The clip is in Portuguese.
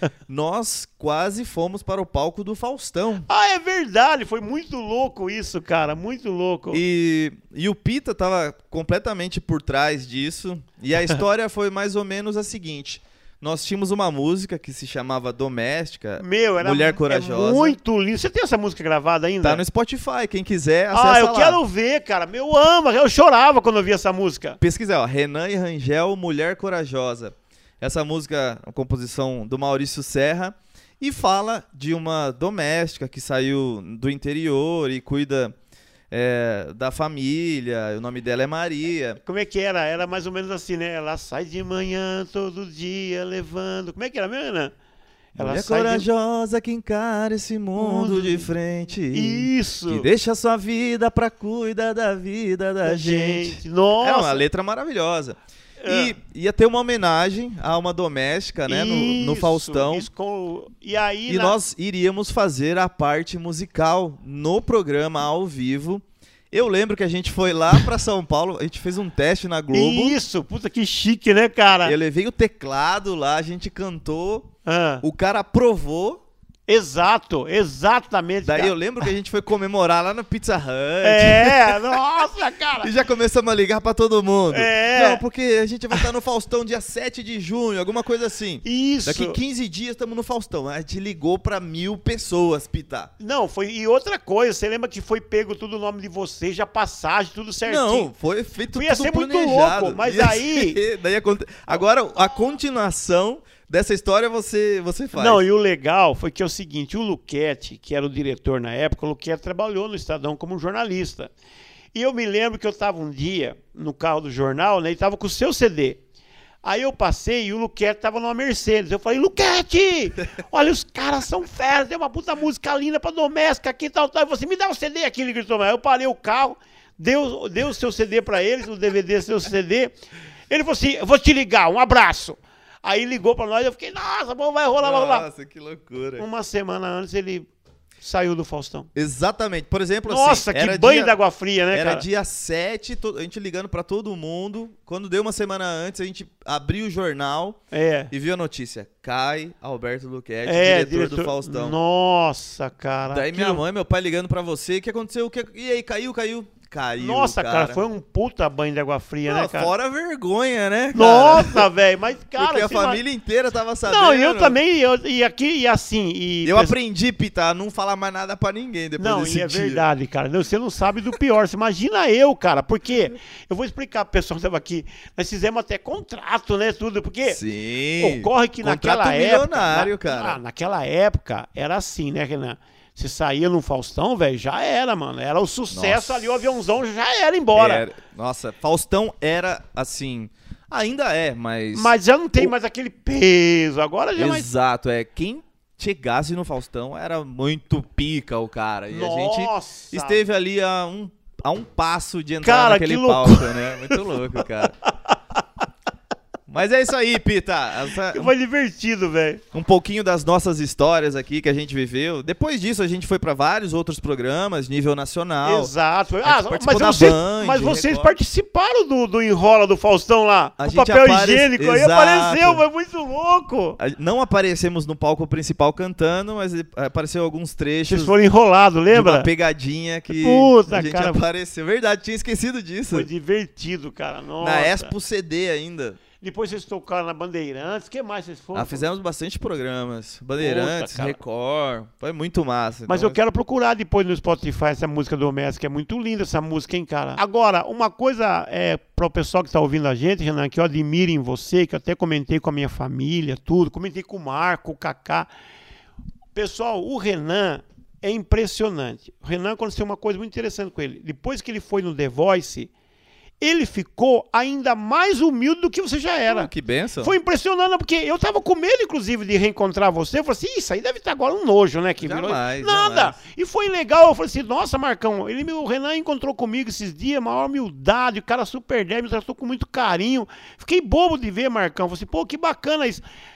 nós quase fomos para o palco do Faustão. Ah, é verdade, foi muito louco isso, cara, muito louco. E, e o Pita tava completamente por trás disso. E a história foi mais ou menos a seguinte: nós tínhamos uma música que se chamava Doméstica. Meu, era Mulher é Corajosa. muito lindo. Você tem essa música gravada ainda? Tá no Spotify, quem quiser, acessa Ah, eu lá. quero ver, cara. Meu amo, eu chorava quando eu via essa música. Pesquisa, ó, Renan e Rangel, Mulher Corajosa. Essa música é uma composição do Maurício Serra e fala de uma doméstica que saiu do interior e cuida é, da família. O nome dela é Maria. Como é que era? Era mais ou menos assim, né? Ela sai de manhã todo dia levando. Como é que era mesmo, Renan? Ela Mulher sai de- corajosa que encara esse mundo de frente. Isso. Que deixa sua vida pra cuidar da vida da gente. Nossa. É uma letra maravilhosa. E É. ia ter uma homenagem a uma doméstica, né, no, no Isso, Faustão. isso com- E aí E na- nós iríamos fazer a parte musical no programa ao vivo. Eu lembro que a gente foi lá pra São Paulo, a gente fez um teste na Globo. Isso, puta que chique, né, cara? Eu levei o teclado lá, a gente cantou, Ah, o cara aprovou. Exato, exatamente. Daí cara. eu lembro que a gente foi comemorar lá no Pizza Hut. É, nossa, cara. E já começamos a ligar pra todo mundo. É. Não, porque a gente vai estar no Faustão dia 7 de junho, alguma coisa assim. Isso. Daqui 15 dias estamos no Faustão. A gente ligou pra mil pessoas, Pita. Não, foi. E outra coisa, você lembra que foi pego tudo o nome de vocês, já passagem, tudo certinho. Não, foi feito Ia tudo ser muito planejado. louco, mas Ia aí- ser- daí Agora, a continuação dessa história você, você faz. Não, e o legal foi que é o seguinte, o Luquete, que era o diretor na época, o Luquete trabalhou no Estadão como jornalista. E eu me lembro que eu estava um dia no carro do jornal, né, e estava com o seu CD. Aí eu passei e o Luquete tava numa Mercedes. Eu falei, Luquete, olha, os caras são feras, tem uma puta música linda pra doméstica aqui e tal, tal. E você me dá o um CD aqui, ele gritou. Aí eu parei o carro, deu, deu o seu CD pra eles, o DVD, seu CD. Ele falou assim, eu vou te ligar, um abraço. Aí ligou pra nós, eu fiquei, nossa, bom, vai rolar, vai rolar. Nossa, que loucura. Uma semana antes ele saiu do Faustão. Exatamente. Por exemplo, Nossa, assim, que banho d'água fria, né, Era cara? dia 7, a gente ligando pra todo mundo. Quando deu uma semana antes, a gente abriu o jornal É. e viu a notícia. Cai Alberto Luquete, É, diretor, do Faustão. Nossa, cara. Daí minha aquilo- mãe, meu pai ligando pra você. O que aconteceu? Que... E aí, caiu, caiu? Caiu, Nossa, cara. foi um puta banho de água fria, Não, né, cara? Fora vergonha, né, cara? Nossa, velho, mas cara, Porque a família inteira tava sabendo. Não, eu também, eu, e aqui, e assim, e... Eu aprendi, Pita, a não falar mais nada pra ninguém depois Não, desse e é dia. verdade, cara. Não, Você não sabe do pior. Você imagina eu, cara. Porque eu vou explicar pro pessoal que estava aqui. Nós fizemos até contrato, né? Tudo. Porque Sim. ocorre que Contrato naquela época. milionário, na- cara. ah, naquela época era assim, né, Renan? Você saía no Faustão, velho, já era, mano. Era o sucesso Nossa. ali, o aviãozão já era embora. Era- Nossa, Faustão era assim. Ainda é, mas. Mas já não tem O- mais aquele peso. Agora já é mais. Exato, é. Quem chegasse no Faustão era muito pica o cara. E a gente Nossa. esteve ali a um, a um passo de entrar Cara, naquele que palco, né? Muito louco, cara. Mas é isso aí, Pita. Essa- Foi divertido, velho. um pouquinho das nossas histórias aqui que a gente viveu. Depois disso, a gente foi pra vários outros programas, nível nacional. Exato. Ah, participou mas da vocês, Band, mas vocês Record. participaram do, do Enrola do Faustão lá. A papel apare- higiênico aí Exato. apareceu, foi muito louco. Não aparecemos no palco principal cantando, mas apareceu alguns trechos Vocês foram enrolados, lembra? uma pegadinha que Puta, a gente cara. apareceu. Verdade, tinha esquecido disso. Foi divertido, cara. Nossa. Na Expo CD ainda. Depois vocês tocaram na Bandeirantes. O que mais vocês foram? Ah, fizemos bastante programas. Bandeirantes, cara. Record. Foi muito massa. Mas Então, eu quero procurar depois no Spotify essa música doméstica. É muito linda essa música, hein, cara? Agora, uma coisa é para o pessoal que está ouvindo a gente, Renan, que eu admiro em você, que eu até comentei com a minha família, tudo. Comentei com o Marco, o Kaká. Pessoal, o Renan é impressionante. O Renan aconteceu uma coisa muito interessante com ele. Depois que ele foi no The Voice, ele ficou ainda mais humilde do que você já era. Ah, Que benção. Foi impressionante, porque eu tava com medo, inclusive, de reencontrar você. Eu falei assim, isso aí deve estar agora um nojo, né? Que virou- Jamais, Nada. jamais. E foi legal. Eu falei assim, nossa, Marcão, ele, o Renan encontrou comigo esses dias, maior humildade, o cara super 10, me tratou com muito carinho. Fiquei bobo de ver, Marcão. Falei assim, pô, que bacana isso.